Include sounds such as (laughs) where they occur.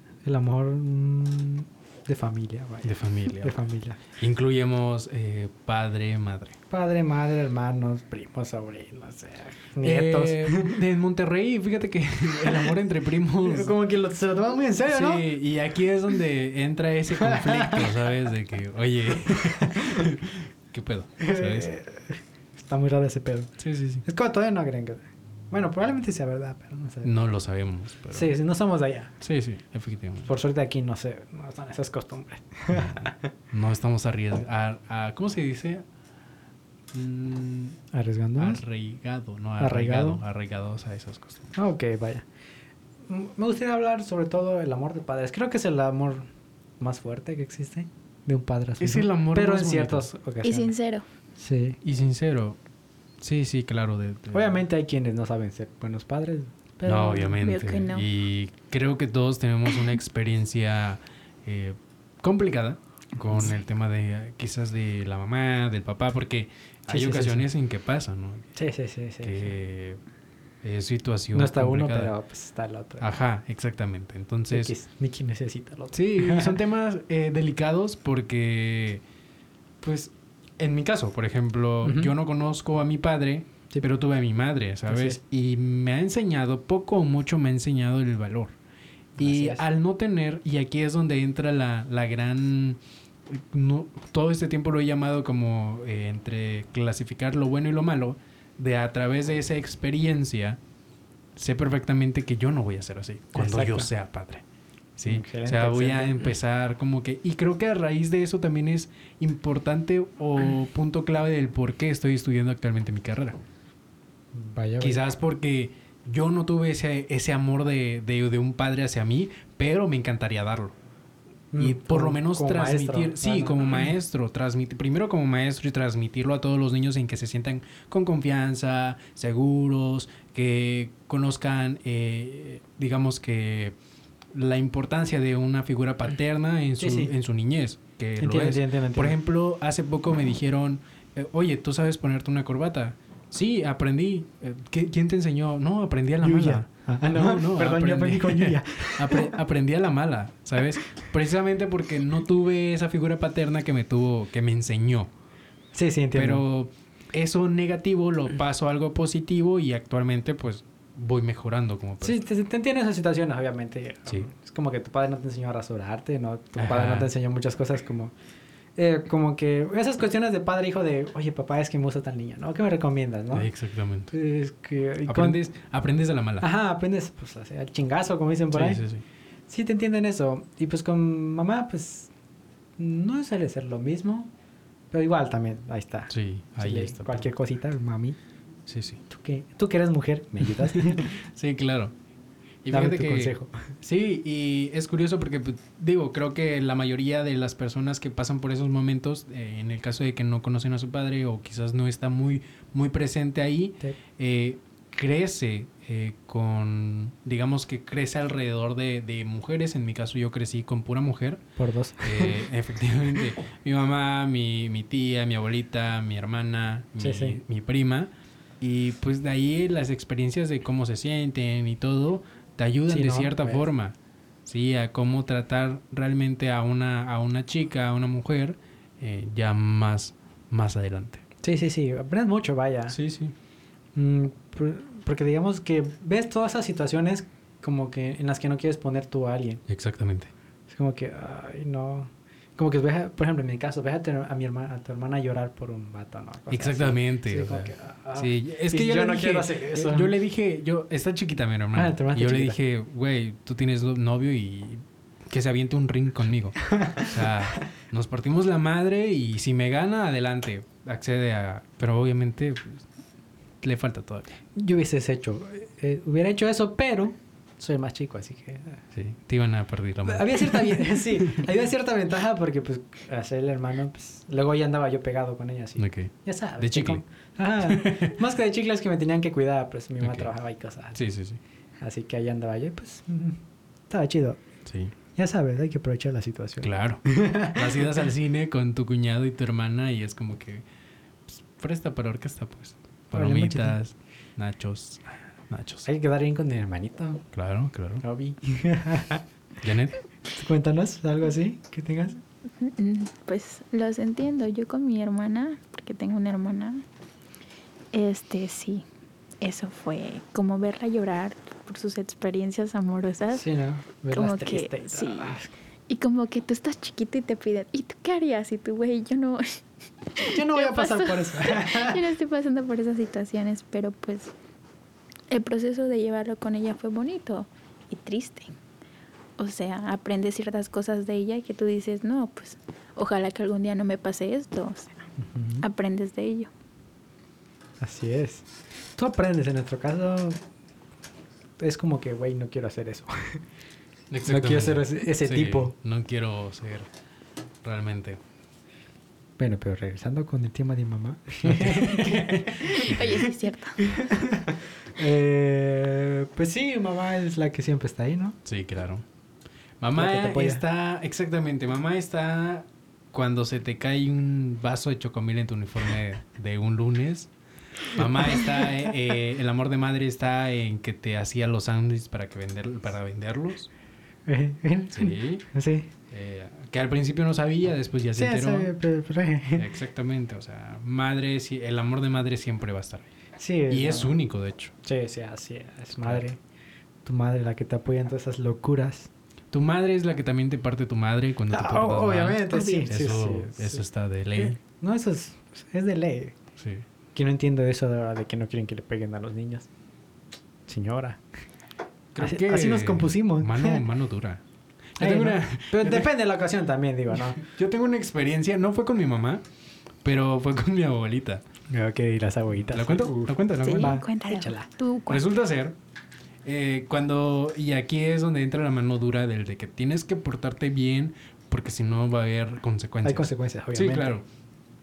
el amor mm, de familia, vaya. De familia. (laughs) De familia. Incluyemos eh, padre, madre. Padre, madre, hermanos, primos, sobrinos, eh, nietos. Eh, de Monterrey, fíjate que (laughs) el amor entre primos... Como que lo- se lo toman muy en serio, Sí, ¿no? Eh, y aquí es donde entra ese (laughs) conflicto, ¿sabes? De que, oye, (laughs) ¿qué pedo? ¿Sabes? Eh, Está muy raro ese pedo. Sí, sí, sí. Es como todavía no creen que... Bueno, probablemente sea verdad, pero no sé. No lo sabemos, pero... Sí, sí, no somos de allá. Sí, sí, efectivamente. Por suerte aquí no sé, no están esas costumbres. No estamos arriesgados. ¿Cómo se dice? Mm, ¿Arriesgando? más? arraigado, no, Arraigado. arraigado. Arraigados a esas costumbres. Ah, Ok, vaya. M- Me gustaría hablar sobre todo el amor de padres. Creo que es el amor más fuerte que existe de un padre. a su Es hijo, el amor Pero más en ciertas Y ocasiones. sincero. Sí. Y sincero, sí, sí, claro. de- de- Obviamente hay quienes no saben ser buenos padres. Pero no, obviamente. Veo que no. Y creo que todos tenemos (clears throat) una experiencia eh, complicada con el tema de eh, quizás de la mamá, del papá, porque Sí, hay sí, sí, ocasiones en que pasa, ¿no? Sí, sí, sí. sí, sí. que eh, situación. No está uno, complicada. pero pues está el otro. Ajá, exactamente. Entonces, X, Nicky necesita el otro. Sí, son temas eh, delicados porque, pues, en mi caso, por ejemplo, Ujú. yo no conozco a mi padre, Sí. pero tuve a mi madre, ¿sabes? Y me ha enseñado, poco o mucho me ha enseñado el valor. Así Y es. al no tener, y aquí es donde entra la, la gran... no- todo este tiempo lo he llamado como eh, entre clasificar lo bueno y lo malo, de a través de esa experiencia, sé perfectamente que yo no voy a ser así cuando yo Exacto. sea padre. Sí, o Excelente, sea, voy a excelente. empezar como que... Y creo que a raíz de eso también es importante o punto clave del por qué estoy estudiando actualmente mi carrera. Vaya, vaya. Quizás porque yo no tuve ese, ese amor de, de- de un padre hacia mí, pero me encantaría darlo. Y Mm, por lo como- menos como transmitir, maestro, sí, bueno. como maestro, transmitir, primero como maestro y transmitirlo a todos los niños en que se sientan con confianza, seguros, que conozcan, eh, digamos que la importancia de una figura paterna en su, Sí, sí. En su niñez, que lo Entiendo, es. entiendo, entiendo. Por ejemplo, hace poco me dijeron, eh, oye, ¿tú sabes ponerte una corbata? Sí, aprendí. Eh, ¿qué- ¿Quién te enseñó? No, aprendí a la mala. Yuya. Ah, no, perdón, yo aprendí con Yuya. (laughs) Apre- aprendí a la mala, ¿sabes? Precisamente porque no tuve esa figura paterna que me tuvo, que me enseñó. Sí, sí, entiendo. Pero eso negativo lo paso a algo positivo y actualmente pues voy mejorando como Sí, persona. te, te entiendo esas situaciones, obviamente. Sí. Es como que tu padre no te enseñó a rasurarte, ¿no? Tu Ajá. padre no te enseñó muchas cosas como... eh, como que esas cuestiones de padre hijo de, oye, papá, es que me gusta tal niño, ¿no? ¿Qué me recomiendas, no? Exactamente. Es que... y con- Aprendes, aprendes a la mala. Ajá, aprendes, pues, o sea, al chingazo, como dicen por Sí, ahí. sí, sí. Sí, te entienden eso. Y pues con mamá, pues, no suele ser lo mismo, pero igual también, ahí está. Sí, ahí Sí, está. Cualquier cosita, mami, Sí, sí. ¿tú, qué? tú que eres mujer, ¿me (laughs) ayudas? Sí, claro. Y Dame fíjate tu que- consejo. Sí, y es curioso porque, pues, digo, creo que la mayoría de las personas que pasan por esos momentos, eh, en el caso de que no conocen a su padre o quizás no está muy, muy presente ahí, Sí. eh, crece eh, con, digamos que crece alrededor de, de mujeres. En mi caso yo crecí con pura mujer. Por dos. Eh, (laughs) efectivamente, mi mamá, mi, mi tía, mi abuelita, mi hermana, mi, Sí, sí. mi prima. Y pues de ahí las experiencias de cómo se sienten y todo te ayudan Sí, de ¿no? cierta Pues. forma. Sí, a cómo tratar realmente a una, a una chica, a una mujer, eh, ya más, más adelante. Sí, sí, sí, aprendes mucho, vaya. Sí, sí. Mm, por- porque digamos que ves todas esas situaciones como que en las que no quieres poner tú a alguien. Exactamente. Es como que, ay, no. Como que, ves a- por ejemplo, en mi caso, ves a tu, a mi hermana, a tu hermana llorar por un vato, ¿no? Cosas así. Exactamente. Sí, o como sea. que, ah, Sí, es y que yo, yo le no dije- quiero hacer eso. eh, Yo le dije, yo, está chiquita mi hermana. Ah, tu hermana y yo está le chiquita. dije, güey, tú tienes lo- novio y que se aviente un ring (laughs) conmigo. o sea, nos partimos la madre y si me gana, adelante, accede a... Pero obviamente pues, le falta todavía. Yo hubiese hecho, eh, hubiera hecho eso, pero soy más chico, así que... ah. Sí, te iban a perder la madre. Había (laughs) cierta, vi- sí, había cierta ventaja porque, pues, al ser el hermano, pues, luego ya andaba yo pegado con ella, así. Ok. Ya sabes. De que chicle. con- Ajá. Más que de chicle es que me tenían que cuidar, pues mi mamá Ok. trabajaba y cosas. así. Sí, sí, sí. Así que ahí andaba yo y pues mm, estaba chido. Sí, Ya sabes, hay que aprovechar la situación. claro. (laughs) Las idas al cine con tu cuñado y tu hermana y es como que... pues, presta para orquesta, pues. Órale, machete. Palomitas, nachos, nachos. Hay que quedar bien con el hermanito, Claro, claro. Robbie. Janet. (laughs) Cuéntanos algo así que tengas. Mm, Pues los entiendo. Yo con mi hermana, porque tengo una hermana, este sí, eso fue como verla llorar por sus experiencias amorosas. Sí, ¿no? Verlas ¿Eh? Como que, triste y todo. Ah, sí. Y como que tú estás chiquito y te piden, ¿y tú qué harías? Y tú, güey, yo no, (laughs) yo Yo no voy a Yo pasar paso. por (laughs) eso. no estoy pasando por esas situaciones, pero pues el proceso de llevarlo con ella fue bonito y triste. O sea, aprendes ciertas cosas de ella que tú dices, no, pues ojalá que algún día no me pase esto. O sea, Ujú. aprendes de ello. Así es. Tú aprendes, en nuestro caso es como que, güey, no quiero hacer eso. (laughs) No quiero ser ese- ese tipo. No quiero ser realmente. Bueno, pero regresando con el tema de mamá. (laughs) Oye, sí es cierto. Eh, pues sí, mamá es la que siempre está ahí, ¿no? (laughs) Sí, claro. La que te Mamá apoya. está, exactamente, mamá está cuando se te cae un vaso de chocomil en tu uniforme de un lunes. Mamá está, eh, eh, el amor de madre está en que te hacía los sándwiches para que vender, para venderlos. Sí. Sí. Eh, que al principio no sabía, después ya Sí, se sí, enteró. pero- pero- (laughs) Exactamente, o sea, madre, sí, el amor de madre siempre va a estar ahí. sí, Y no. es único, de hecho. Sí, sí, así es, madre. Tu madre la que te apoya en todas esas locuras. Tu madre es la que también te parte tu madre cuando te Ah, portas mal. obviamente, sí, sí, Eso, sí, eso sí. está de ley. No, eso es, es de ley. Sí. Que no entiendo eso de ahora de que no quieren que le peguen a los niños. Señora. Creo Así- que así nos compusimos. Mano, (laughs) mano dura. Yo Ay, tengo, no. una, Pero depende de la ocasión también, digo, ¿no? yo tengo una experiencia, no fue con mi mamá, pero fue con mi abuelita. (laughs) Ok, las abuelitas. ¿La cuento? Uf. ¿La cuento? ¿La (laughs) Sí, cuento? Va, cuéntalo. échala. Tú cuéntalo. Resulta ser, eh, cuando, y aquí es donde entra la mano dura del de que tienes que portarte bien porque si no va a haber consecuencias. Hay consecuencias, Sí, obviamente. claro.